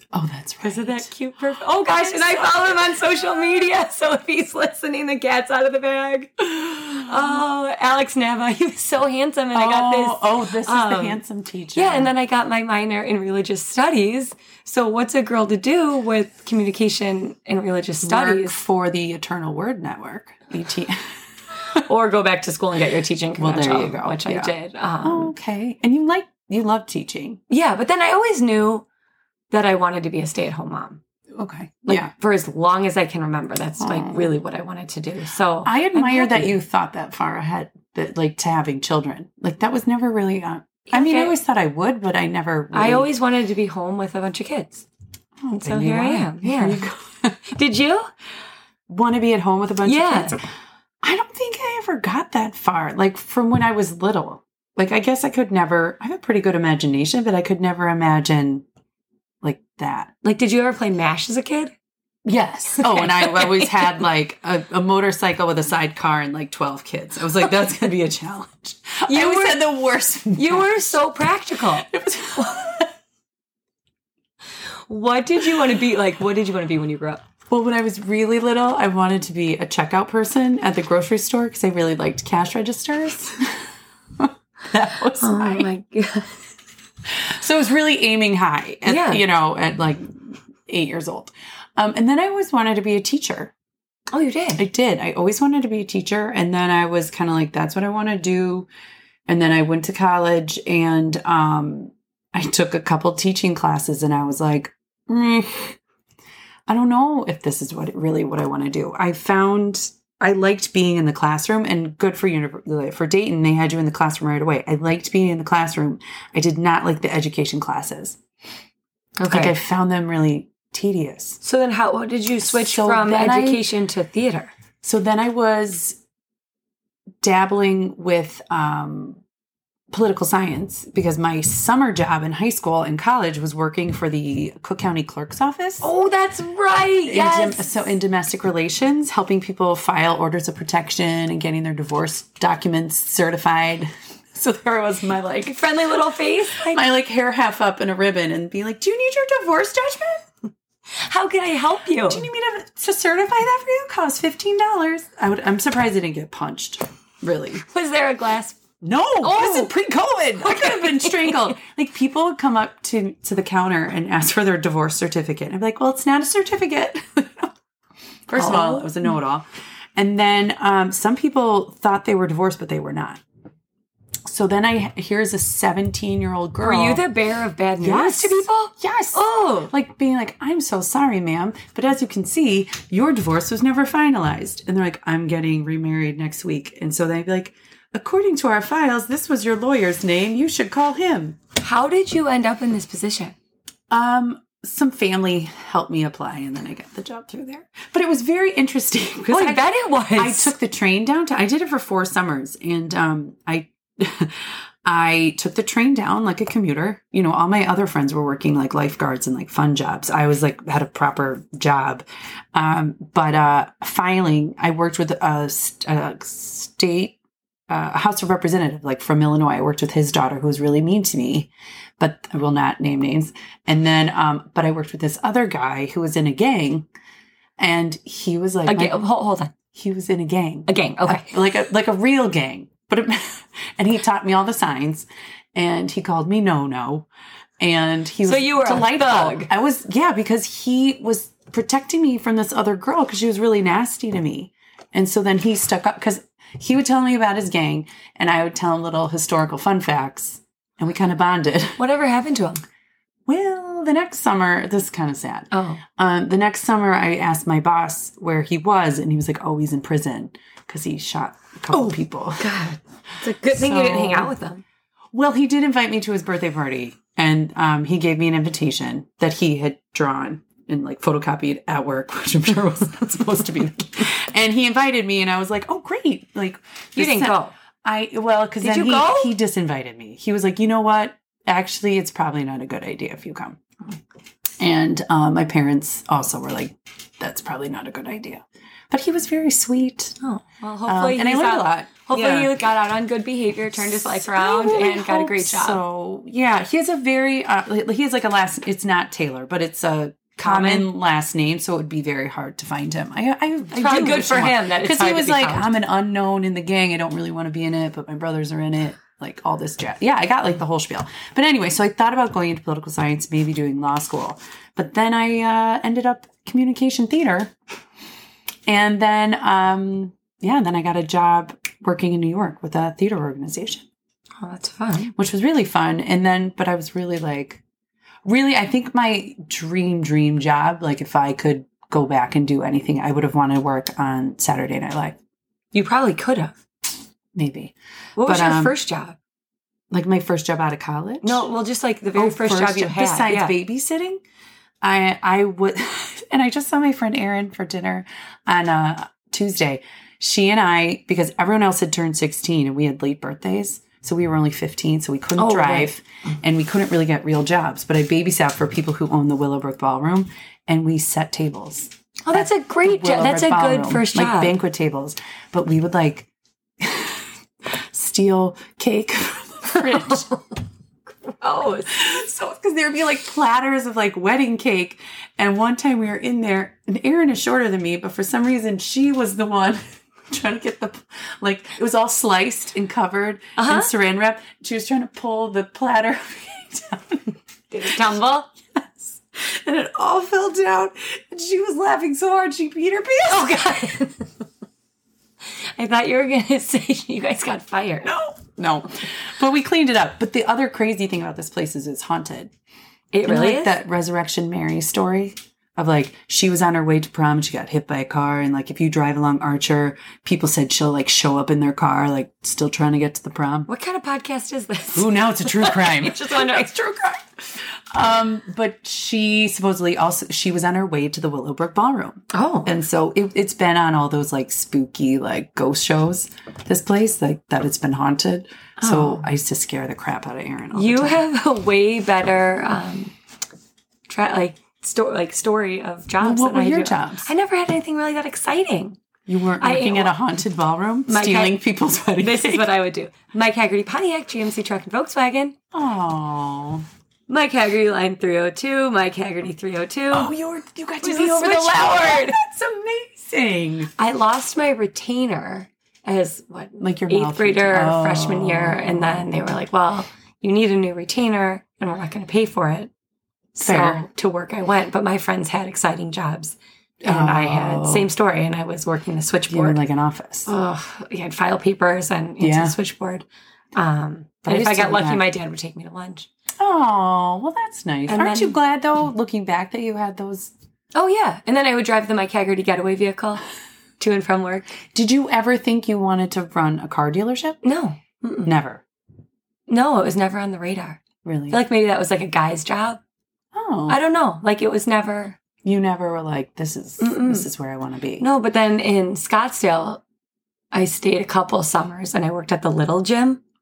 Oh, that's right. Isn't that cute? Perfect. Oh gosh, and I follow him on social media, so if he's listening, the cat's out of the bag. Oh, Alex Nava, he was so handsome, and I got oh, this. Oh, this is the um, handsome teacher. Yeah, and then I got my minor in religious studies. So, what's a girl to do with communication and religious studies studies, for the Eternal Word Network. E ET. or go back to school and get your teaching Well, there credential? you go. which Yeah. I did. Um, okay. And you like you love teaching. Yeah, but then I always knew that I wanted to be a stay-at-home mom. Okay. like yeah. for as long as I can remember. That's like Aw. really what I wanted to do. So I admire that happy. you thought that far ahead, that like to having children. Like that was never really. Uh, I mean, Okay. I Mm. always thought I would, but I never. Really, I always wanted to be home with a bunch of kids. Oh, so then you here I are. am. Here Yeah. you go. Did you? want to be at home with a bunch Yeah. of kids. I don't think I ever got that far. Like from when I was little. Like I guess I could never I have a pretty good imagination, but I could never imagine like that. Like, did you ever play MASH as a kid? Yes. Oh, and I always had like a, a motorcycle with a sidecar and like twelve kids. I was like, that's gonna be a challenge. You You I always were- had the worst You were so practical. It was- What did you want to be? Like, what did you want to be when you grew up? Well, when I was really little, I wanted to be a checkout person at the grocery store because I really liked cash registers. that was Oh. my my god. So it was really aiming high, at, Yeah. you know, at like eight years old. Um, and then I always wanted to be a teacher. Oh, you did. I did. I always wanted to be a teacher. And then I was kind of like, that's what I want to do. And then I went to college and um, I took a couple teaching classes and I was like, "Meh, I don't know if this is what really what I want to do. I found I liked being in the classroom and good for uni- for Dayton. They had you in the classroom right away. I liked being in the classroom. I did not like the education classes. Okay. Like I found them really tedious. so then, how what did you switch So from then I- education to theater? so then I was dabbling with um, political science because my summer job in high school and college was working for the Cook County Clerk's Office. Oh, that's right. In Yes. dom- so in domestic relations, helping people file orders of protection and getting their divorce documents certified. So there was my like friendly little face. Like, my like hair half up in a ribbon and being like, "Do you need your divorce judgment?" how can I help you? Do you need me to, to certify that for you? Cost fifteen dollars. I would. I'm surprised I didn't get punched. Really? Was there a glass? No. This is pre-COVID. I could have been strangled. Like people would come up to to the counter and ask for their divorce certificate. I'm like, well, it's not a certificate. First of all, Oh. it was a know-it-all, and then um, some people thought they were divorced, but they were not. So then I here's a 17 year old girl. Were you the bearer of bad news Yes. to people? Yes. Oh. Like being like, I'm so sorry, ma'am, but as you can see, your divorce was never finalized. And they're like, I'm getting remarried next week. And so they'd be like, according to our files, this was your lawyer's name. You should call him. How did you end up in this position? Um, some family helped me apply, and then I got the job through there. But it was very interesting because Oh, I, bet it was. I took the train down to I did it for four summers and um I I took the train down like a commuter. You know, all my other friends were working like lifeguards and like fun jobs. I was like had a proper job. Um but uh filing, I worked with a, st- a state uh, House of Representative, like from Illinois. I worked with his daughter, who was really mean to me, but I will not name names. And then, um, but I worked with this other guy who was in a gang, and he was like, A my- gang. Hold, hold on. he was in a gang, A gang. Okay. like a like a real gang. But it, and he taught me all the signs, and he called me no no, and he was So you were a delightful. thug. I was yeah because he was protecting me from this other girl because she was really nasty to me, and so then he stuck up because he would tell me about his gang, and I would tell him little historical fun facts, and we kind of bonded. Whatever happened to him? Well, the next summer, this is kind of sad. Oh. Um, the next summer, I asked my boss where he was, and he was like, "Oh, he's in prison because he shot a couple Oh. people." God. It's a good thing you didn't hang out with them. Well, he did invite me to his birthday party, and um, he gave me an invitation that he had drawn and like photocopied at work, which I'm sure was not supposed to be. And he invited me, and I was like, "Oh, great!" Like You this didn't sen- go. I well, because Did then you he, go? he disinvited me. He was like, "You know what? Actually, it's probably not a good idea if you come." And uh, my parents also were like, "That's probably not a good idea." But he was very sweet, Oh. Well, um, hopefully and I he's learned out- a lot. Hopefully Yeah. you got out on good behavior, turned his life around, I really and got a hope great job. So yeah, he has a very uh, he has like a last. It's not Taylor, but it's a common Common. last name, so it would be very hard to find him. I, I, I probably do good wish for him that it's because hard he to was be like, found. I'm an unknown in the gang. I don't really want to be in it, but my brothers are in it. Like all this jazz. Yeah, I got like the whole spiel. But anyway, so I thought about going into political science, maybe doing law school, but then I uh, ended up communication theater, and then um, yeah, then I got a job working in New York with a theater organization Oh, that's fun. which was really fun. And then, but I was really like, really, I think my dream, dream job, like if I could go back and do anything, I would have wanted to work on Saturday Night Live, You probably could have. maybe. What was But, your um, first job? Like my first job out of college. No, well, just like the very Oh, first, job you had. Besides yeah. babysitting, I I would, and I just saw my friend Erin for dinner on uh, Tuesday. She and I, because everyone else had turned sixteen and we had late birthdays, so we were only fifteen, so we couldn't Oh, drive, and we couldn't really get real jobs. But I babysat for people who owned the Willowbrook Ballroom, and we set tables. oh, that's a great job. That's a Willowbrook good Ballroom, first like job. banquet tables. But we would like steal cake from the fridge oh, so because there would be like platters of like wedding cake and one time we were in there and erin is shorter than me but for some reason she was the one trying to get the like it was all sliced and covered Uh-huh. in saran wrap she was trying to pull the platter of cake down did it tumble? and it all fell down and she was laughing so hard she beat her pants Oh God! I thought you were gonna say you guys got fired. no no but we cleaned it up but the other crazy thing about this place is it's haunted It You know, really like is. that Resurrection Mary story of like she was on her way to prom and she got hit by a car and like if you drive along Archer, people said she'll like show up in their car like still trying to get to the prom. What kind of podcast is this? Ooh, now it's a true crime. Just wondering. it's true crime. Um, but she supposedly also she was on her way to the Willowbrook Ballroom, Oh, and so it, it's been on all those like spooky like ghost shows. This place like that it's been haunted. So I used to scare the crap out of Aaron. All the Oh. you time. have a way better um, try like story like story of jobs. Well, what than I were your do. jobs? I never had anything really that exciting. You weren't I- working at a haunted ballroom, My stealing cat- people's wedding. This is what I would do. Mike Haggerty Pontiac GMC truck and Volkswagen. Oh. Mike Haggerty line 302. Mike Haggerty 302. Oh, you were, you got to Was be a over the switch. loud. That's amazing. I lost my retainer as what Like your eighth mouth grader retainer. Oh. freshman year, and then they were like, "Well, you need a new retainer, and we're not going to pay for it." Fair. So to work I went, but my friends had exciting jobs, and I had Oh. same story, and I was working the You were in switchboard. like an office. Ugh, you had file papers and into Yeah. the switchboard. Um, But I and if I used to got do lucky, that. my dad would take me to lunch. Oh, well, that's nice. And Aren't then- you glad though, looking back, that you had those? Oh yeah, and then I would drive the Mike Haggerty getaway vehicle to and from work. Did you ever think you wanted to run a car dealership? No, Never, no, it was never on the radar. I really. feel like maybe that was like a guy's job. oh, I don't know. Like it was never you never were like, this is Mm-mm. this is where I want to be. no. But then in Scottsdale, I stayed a couple summers and I worked at the little gym.